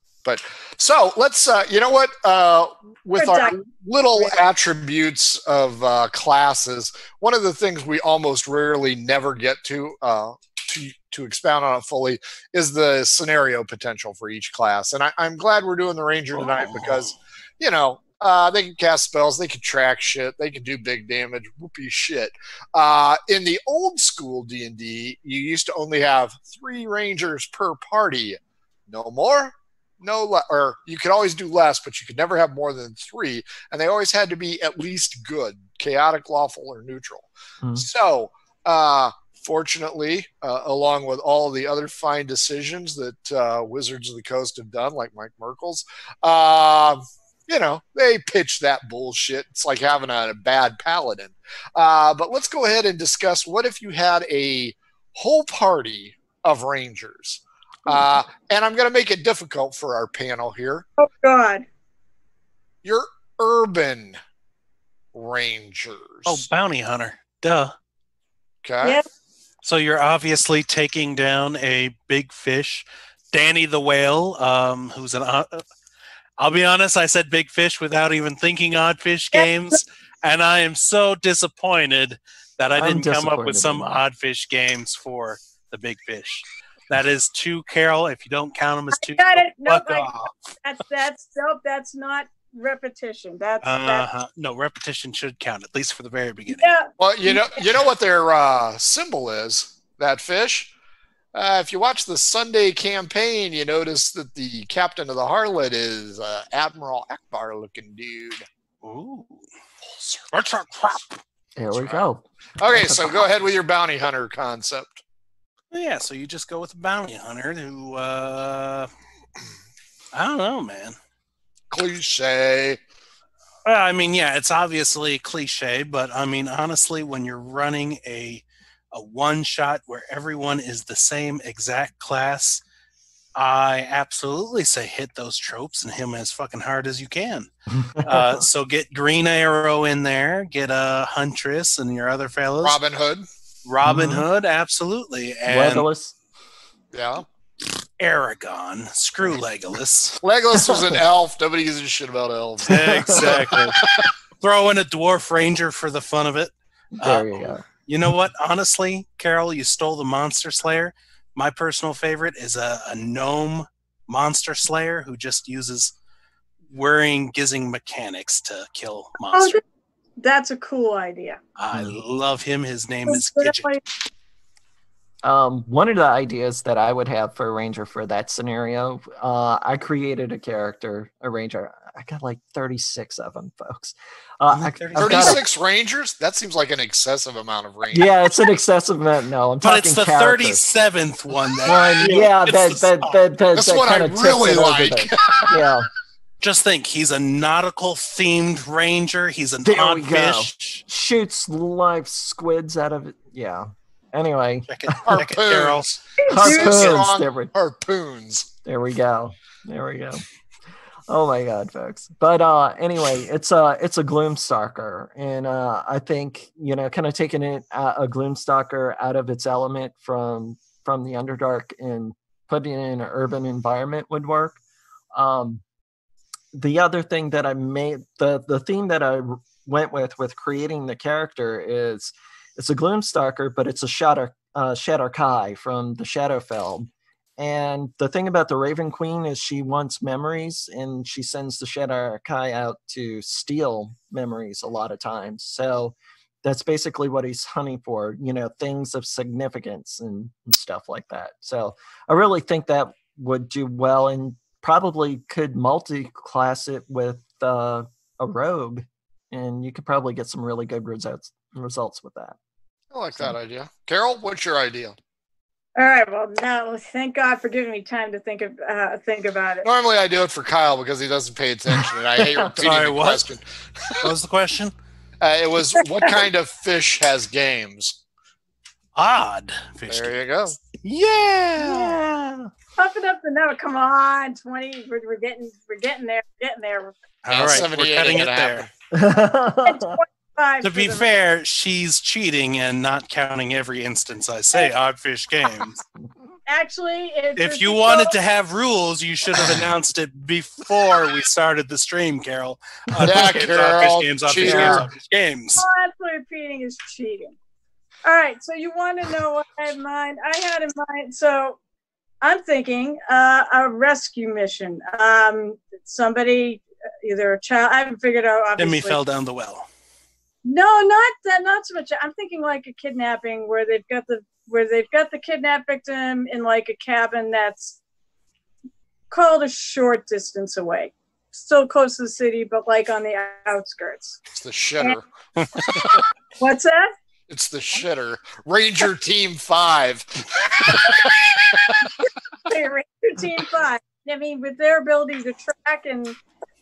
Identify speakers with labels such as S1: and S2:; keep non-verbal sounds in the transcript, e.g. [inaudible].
S1: But so let's. Uh, you know what? Uh, with our
S2: Product-
S1: little attributes of uh, classes, one of the things we almost rarely never get to. Uh, to, to expound on it fully is the scenario potential for each class and I, i'm glad we're doing the ranger tonight because you know, uh, they can cast spells, they can track shit, they can do big damage, whoopee shit. Uh, in the old school D and D, you used to only have three rangers per party, no more, no, le- or you could always do less, but you could never have more than three, and they always had to be at least good, chaotic, lawful, or neutral.
S3: Hmm.
S1: So, uh, fortunately, uh, along with all the other fine decisions that uh, Wizards of the Coast have done, like Mike Mearls, uh, you know, they pitch that bullshit. It's like having a, a bad paladin. Uh, but let's go ahead and discuss what if you had a whole party of rangers. Uh, and I'm going to make it difficult for our panel here.
S2: Oh God.
S1: You're urban rangers.
S4: Oh, bounty hunter. Duh.
S1: okay.
S2: Yeah.
S4: So you're obviously taking down a big fish, Danny the whale, um, who's an. Uh, I'll be honest, I said big fish without even thinking odd fish games, and I am so disappointed that I
S3: I'm
S4: didn't come up with some odd fish games for the big fish. That is two, Carol. If you don't count them as two,
S2: got it.
S4: fuck
S2: I-
S4: off.
S2: That's that's nope. That's not repetition. That's that's
S4: Uh-huh. No, repetition should count at least for the very beginning.
S2: yeah.
S1: Well, you know, you know what their uh, symbol is. That fish. Uh, if you watch the Sunday campaign, you notice that the captain of the harlot is uh, Admiral Ackbar looking dude.
S4: Ooh, that's a crap.
S3: There we go.
S1: Okay, so go ahead with your bounty hunter concept.
S4: Yeah, so you just go with a bounty hunter who, uh, [clears throat] I don't know, man.
S1: Cliche.
S4: Well, I mean, yeah, it's obviously cliche, but I mean, honestly, when you're running a a one shot where everyone is the same exact class, I absolutely say hit those tropes and him as fucking hard as you can. [laughs] Uh, so get Green Arrow in there, get a Huntress and your other fellows.
S1: Robin Hood.
S4: Robin
S3: Mhm.
S4: Hood, absolutely, and
S3: Legolas.
S1: Yeah.
S4: Aragorn. Screw Legolas. [laughs]
S1: Legolas was an elf. Nobody gives a shit about elves.
S4: exactly. [laughs] Throw in a dwarf ranger for the fun of it.
S3: There you go.
S4: You know what? Honestly, Carol, you stole the monster slayer. My personal favorite is a, a gnome monster slayer who just uses worrying gizzing mechanics to kill
S2: Oh,
S4: monsters.
S2: that- that's a cool idea.
S4: I love him. His name
S2: Oh,
S4: is Gidget.
S3: Um, one of the ideas that I would have for a ranger for that scenario, uh, I created a character, a ranger. I got like 36 of them, folks. Uh, I, I've got a-
S1: 36 rangers? That seems like an excessive amount of rangers.
S3: yeah, it's an excessive amount. No, I'm
S4: But
S3: talking
S4: it's the
S3: characters.
S4: 37th one. That,
S3: One, yeah,
S4: It's
S3: that
S4: the
S3: that, that, that,
S1: That's
S3: that
S1: what I
S3: kinda tips
S1: really like. [laughs]
S3: Yeah,
S4: Just think, he's a nautical themed ranger. He's an
S3: there
S4: odd fish.
S3: shoots live squids out of it. Yeah. Anyway,
S4: Check it, check it,
S1: Harpoons.
S3: harpoons. There we,
S1: Harpoons.
S3: there we go. There we go. Oh my god, folks. But uh anyway, it's a it's a gloomstalker and uh I think, you know, kind of taking it uh, a gloomstalker out of its element from from the underdark and putting it in an urban environment would work. Um the other thing that I made the the theme that i went with with creating the character is it's a gloomstalker, but it's a shadow uh Shadar-kai from the shadow Shadowfell. And the thing about the Raven Queen is she wants memories and she sends the Shadar-kai out to steal memories a lot of times. So that's basically what he's hunting for, you know, things of significance and, and stuff like that. So I really think that would do well and probably could multi-class it with uh, a rogue and you could probably get some really good results results with that.
S1: I like that idea. Carol, what's your idea?
S2: All right. Well, no. thank God for giving me time to think of uh, think about it.
S1: Normally, I do it for Kyle because he doesn't pay attention, and I hate [laughs] repeating
S4: Sorry,
S1: the
S4: what?
S1: question.
S4: What was the question? [laughs]
S1: Uh, it was what kind of fish has games?
S4: Odd fish.
S1: There you go.
S4: Yeah.
S3: Yeah.
S2: Pump it up the number. Come on, twenty. We're, we're getting we're getting there. Getting there.
S4: All
S1: Yeah,
S4: right,
S1: 78
S4: we're cutting it there. [laughs]
S2: Five
S4: To be
S2: the-
S4: fair, she's cheating and not counting every instance I say odd fish games. [laughs]
S2: actually, it's
S4: If you
S2: a
S4: wanted to have rules, you should have announced it before we started the stream, Carol. [laughs] Odd
S1: Yeah,
S4: fish games, odd
S1: Carol,
S4: fish games, odd fish
S1: cheater.
S4: games, odd fish games.
S2: constantly repeating is cheating. All right, so you want to know what I had in mind? I had in mind. So I'm thinking uh, a rescue mission. Um, somebody, either a child. I haven't figured out. Obviously.
S4: Demi fell down the well.
S2: No, not that. Not so much. I'm thinking like a kidnapping where they've got the where they've got the kidnapped victim in like a cabin that's called a short distance away, still close to the city, but like on the outskirts.
S1: It's the shitter. [laughs]
S2: What's that?
S1: It's the shitter. Ranger Team Five. [laughs]
S2: Ranger Team Five. I mean, with their ability to track and